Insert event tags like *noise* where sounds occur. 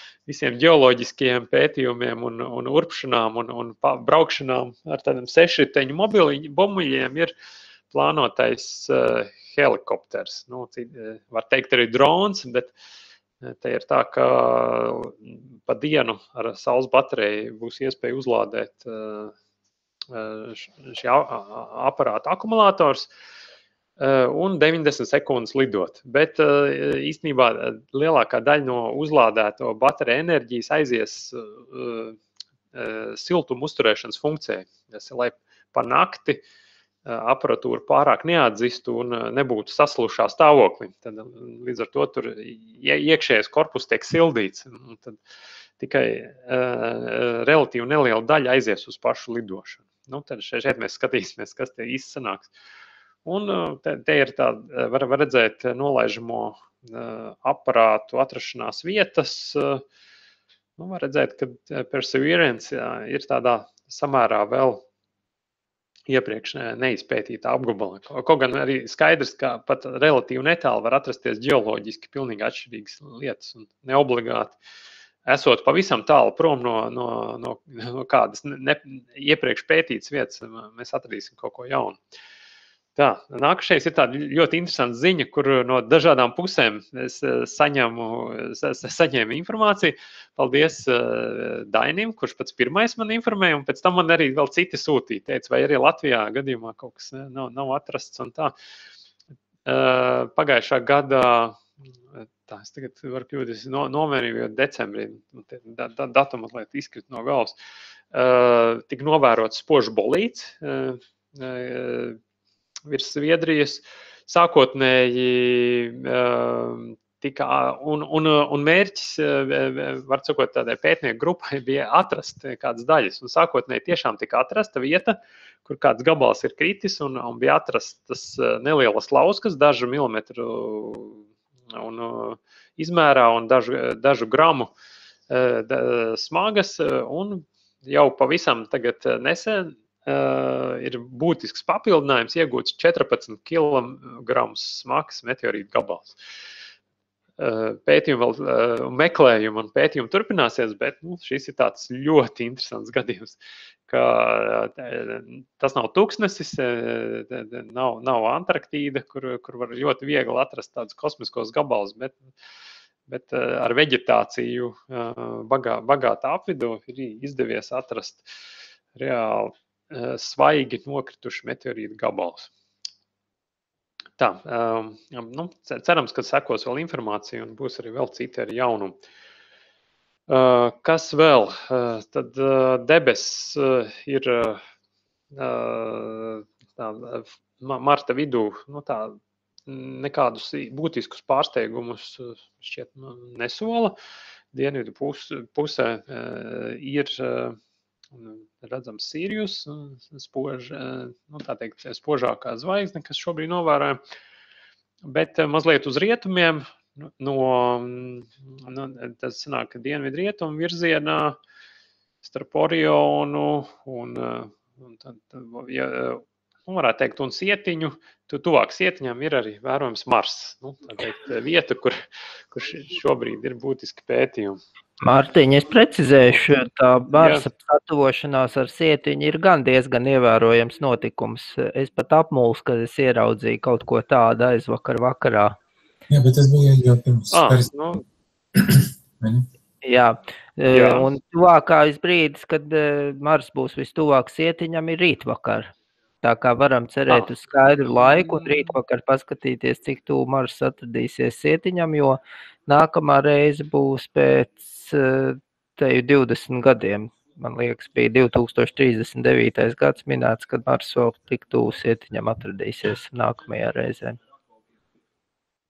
visiem geoloģiskiem pētījumiem un, un urpšanām un, un braukšanām ar tādiem sešriteņu mobiļiem ir plānotais uh, helikopters. Nu, eh, var teikt, arī drons, bet eh, te ir tā, ka mm, pa dienu ar saules bateriju būs iespēja uzlādēt eh, šī aparāta akumulators un 90 sekundes lidot. Bet īstenībā lielākā daļa no uzlādēto bateriju enerģijas aizies siltuma uzturēšanas funkcijai. Lai pa nakti uh, aparatūra pārāk neatdzistu un nebūtu saslušā stāvoklī. Tad, līdz ar to tur iekšējais korpus tiek sildīts. Tad tikai uh, relatīvi neliela daļa aizies uz pašu lidošanu. Nu, tad šeit mēs skatīsimies, kas te īsti sanāks. Un te, te ir tā, var, var redzēt nolaižamo uh, aparātu atrašanās vietas. Uh, nu, var redzēt, ka Perseverance jā, ir tādā samērā vēl iepriekš neizpētīta apgabala. Kaut gan arī skaidrs, ka pat relatīvi netālu var atrasties geoloģiski pilnīgi atšķirīgas lietas un neobligāti. Esot pavisam tālu prom no, no, no, no kādas ne, iepriekš pētītas vietas, mēs atradīsim kaut ko jaunu. Tā, nākamais ir tāda ļoti interesanta ziņa, kur no dažādām pusēm es eh, saņemu, sa, saņēmu informāciju. Paldies uh, Dainim, kurš pats pirmais man informēja, un pēc tam man arī vēl citi sūtīja. Teica, vai arī Latvijā gadījumā kaut kas nav, nav atrasts un tā. Uh, pagājušā gadā, tā es tagad varu kļūdīties, no, nomērīju, jo decembrī da, da, datuma mazliet izkrita no galvas, uh, tika novērots spožs bolīts. Uh, uh, virs Zviedrijas. Sākotnēji ehm, tika, un, un, un mērķis, eh, var sakot, tādai pētnieku grupai bija atrast kādas daļas. Un sākotnēji tiešām tika atrasta vieta, kur kāds gabals ir kritis, un, un bija atrastas nelielas lauskas, dažu milimetru un, izmērā un dažu, dažu gramu smagas. Un jau pavisam nesen Uh, ir būtisks papildinājums, iegūts 14 kg smags meteorītu gabals. Uh, pētījumi vēl uh, meklējumi un pētījumi turpināsies, bet nu, šis ir tāds ļoti interesants gadījums. Ka, tas nav tūkstnesis, nav, nav Antarktīda, kur, kur var ļoti viegli atrast tādus kosmiskos gabalus, bet, bet ar vegetāciju bagā, bagātā apvidū ir izdevies atrast reāli svaigi nokrituši meteorītu gabalus. Tā, um, nu, cerams, ka sekos vēl informācija un būs arī vēl citi ar jaunumu. Uh, kas vēl? Uh, tad debesis ir tā, marta vidū. Nu, tā, nekādus būtiskus pārsteigumus šķiet nu, nesola. Dienvidu pus, pusē ir redzams Sīrijus, spož, nu, teikt, spožākā zvaigzne, kas šobrīd novērojama. Bet mazliet uz rietumiem, no, no tas sanāk, dienvidu rietumu virzienā starp Orionu un, un tad, ja, nu, varētu teikt, un sietiņu, tu tuvāk sietiņām ir arī vērojams Mars. Nu, tā teikt, vieta, kur, kur šobrīd ir būtiski pētījumi. Mārtiņa, es precizēšu, tā Marsa satuvošanās ar sietiņu ir gan diezgan ievērojams notikums. Es pat apmulsu, kad es ieraudzīju kaut ko tādu aizvakar vakarā. Jā, bet tas bija jau pirms. Ah, nu. *clears throat* Jā, Jā, un tuvākais brīdis, kad Mars būs vistuvāk sietiņam, ir rītvakar. Tā kā varam cerēt uz skaidru laiku un rītvakar paskatīties, cik tuvu Mars atradīsies sietiņam, jo nākamā reize būs pēc teju 20 gadiem. Man liekas, bija 2039. gads minēts, kad Mars vēl tik tuvu sietiņam atradīsies nākamajā reizē.